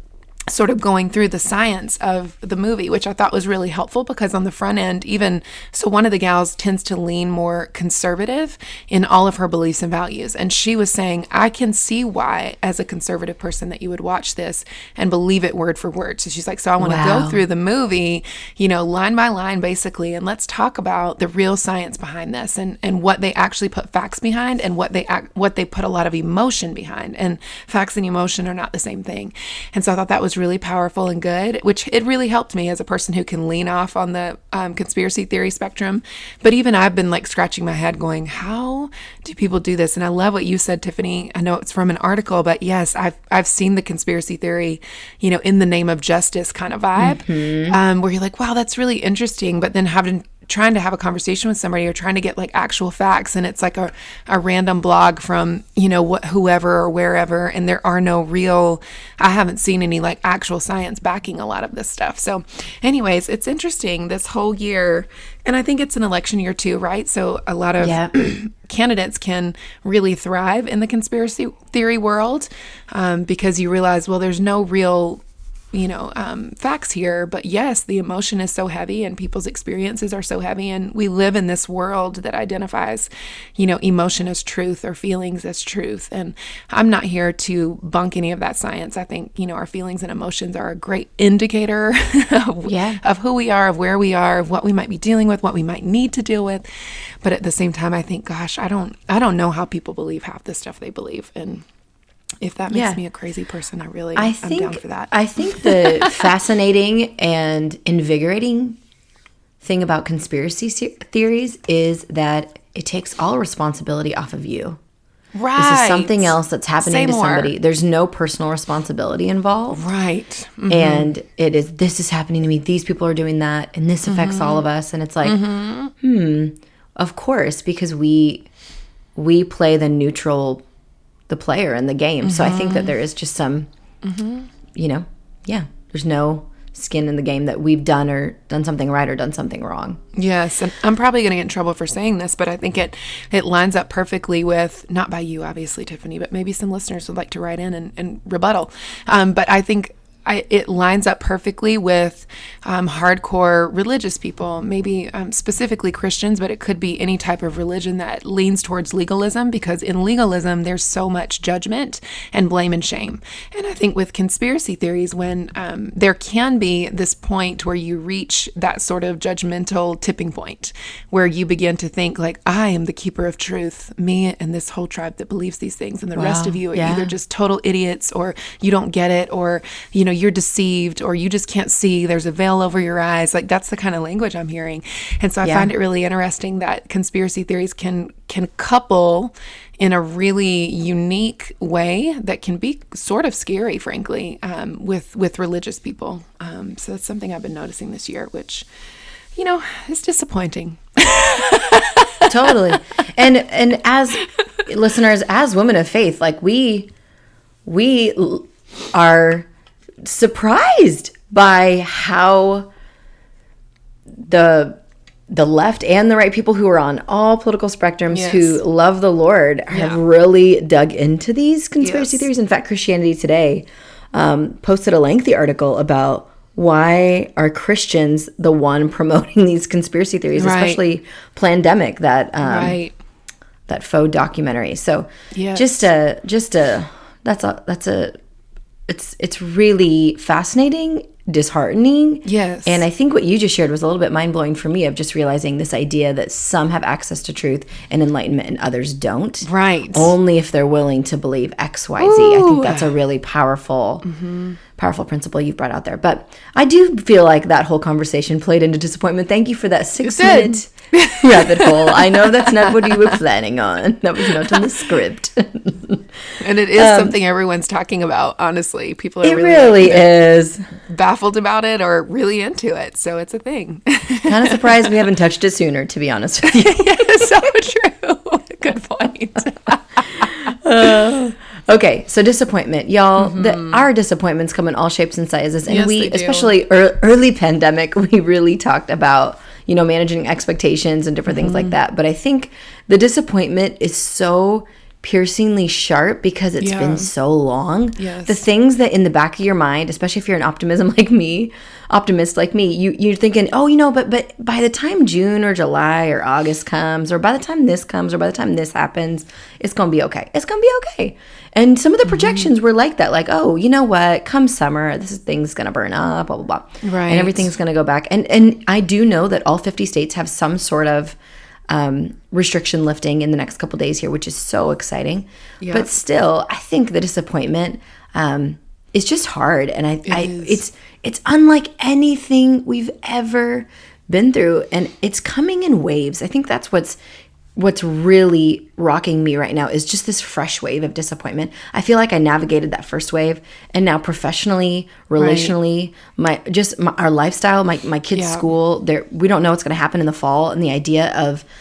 sort of going through the science of the movie, which I thought was really helpful because on the front end, even so, one of the gals tends to lean more conservative in all of her beliefs and values. And she was saying, I can see why, as a conservative person, that you would watch this and believe it word for word. So she's like, So I want to Wow. go through the movie, you know, line by line, basically, and let's talk about the real science behind this and, and what they actually put facts behind and what they act, what they put a lot of emotion behind. And facts and emotion are not the same thing. And so I thought that was really powerful and good, which it really helped me as a person who can lean off on the um, conspiracy theory spectrum. But even I've been like scratching my head going, how do people do this? And I love what you said, Tiffany. I know it's from an article, but yes, I've, I've seen the conspiracy theory, you know, in the name of justice kind of vibe, um, where you're like, wow, that's really interesting. But then having trying to have a conversation with somebody or trying to get like actual facts and it's like a, a random blog from you know what whoever or wherever and there are no real i haven't seen any like actual science backing a lot of this stuff so anyways it's interesting this whole year and i think it's an election year too right so a lot of Yeah. candidates can really thrive in the conspiracy theory world um, because you realize well there's no real you know um, facts here but yes the emotion is so heavy and people's experiences are so heavy and we live in this world that identifies you know emotion as truth or feelings as truth and i'm not here to bunk any of that science i think you know our feelings and emotions are a great indicator of, Yeah. of who we are of where we are of what we might be dealing with what we might need to deal with but at the same time i think gosh i don't i don't know how people believe half the stuff they believe and if that makes Yeah. me a crazy person, I really I am down for that. I think the fascinating and invigorating thing about conspiracy theories is that it takes all responsibility off of you. right. This is something else that's happening Say to more. somebody. There's no personal responsibility involved. Right. Mm, And it is this is happening to me. These people are doing that, and this affects all of us. And it's like, hmm, of course, because we we play the neutral, the player in the game. So I think that there is just some, you know, yeah. There's no skin in the game that we've done or done something right or done something wrong. Yes, and I'm probably going to get in trouble for saying this, but I think it it lines up perfectly with not by you, obviously, Tiffany, but maybe some listeners would like to write in and, and rebuttal. Um, but I think. I, it lines up perfectly with um, hardcore religious people, maybe um, specifically Christians, but it could be any type of religion that leans towards legalism because in legalism, there's so much judgment and blame and shame. And I think with conspiracy theories, when um, there can be this point where you reach that sort of judgmental tipping point where you begin to think, like, I am the keeper of truth, me and this whole tribe that believes these things, and the rest of you are yeah. either just total idiots or you don't get it or, you know, you're deceived or you just can't see. There's a veil over your eyes. Like, that's the kind of language I'm hearing. And so I Yeah. find it really interesting that conspiracy theories can can couple in a really unique way that can be sort of scary, frankly, um, with with religious people. Um, so that's something I've been noticing this year, which you know is disappointing. totally and and as listeners as women of faith like we we are surprised by how the the left and the right people who are on all political spectrums Yes. who love the Lord have Yeah. really dug into these conspiracy Yes. theories. In fact, Christianity Today um, posted a lengthy article about why are Christians the one promoting these conspiracy theories, Right. especially Plandemic, that um, right. that faux documentary. So Yes. just a just a that's a that's a it's it's really fascinating, disheartening. Yes. And I think what you just shared was a little bit mind blowing for me of just realizing this idea that some have access to truth and enlightenment and others don't. Right. Only if they're willing to believe X, Y, Z. I think that's a really powerful mm-hmm. Powerful principle you've brought out there. But I do feel like that whole conversation played into disappointment. Thank you for that six minute rabbit hole. I know that's not what you were planning on. That was not in the script. And it is something everyone's talking about. Honestly, people are Um, it really, really is. baffled about it or really into it. So it's a thing. Kind of surprised we haven't touched it sooner, to be honest with you. yeah, so true. Good point. Okay, so disappointment, y'all. The, our disappointments come in all shapes and sizes, and Mm-hmm. Yes, we, especially ear early pandemic, we really talked about you know managing expectations and different Mm-hmm. things like that. But I think the disappointment is so piercingly sharp because it's Yeah. been so long. Yes. The things that in the back of your mind, especially if you're an optimism like me, optimist like me, you you're thinking, oh, you know, but but by the time June or July or August comes, or by the time this comes, or by the time this happens, it's gonna be okay. It's gonna be okay. And some of Mm-hmm. the projections were like that, like, oh, you know what? Come summer, this thing's gonna burn up, blah blah blah, Right. and everything's gonna go back. And and I do know that all 50 states have some sort of um, restriction lifting in the next couple days here, which is so exciting. Yeah. But still, I think the disappointment um, is just hard, and I, I is. it's it's unlike anything we've ever been through, and it's coming in waves. I think that's what's what's really rocking me right now is just this fresh wave of disappointment. I feel like I navigated that first wave, and now professionally, relationally, my just my, our lifestyle, my my kids' Yeah. school. There, we don't know what's going to happen in the fall, and the idea of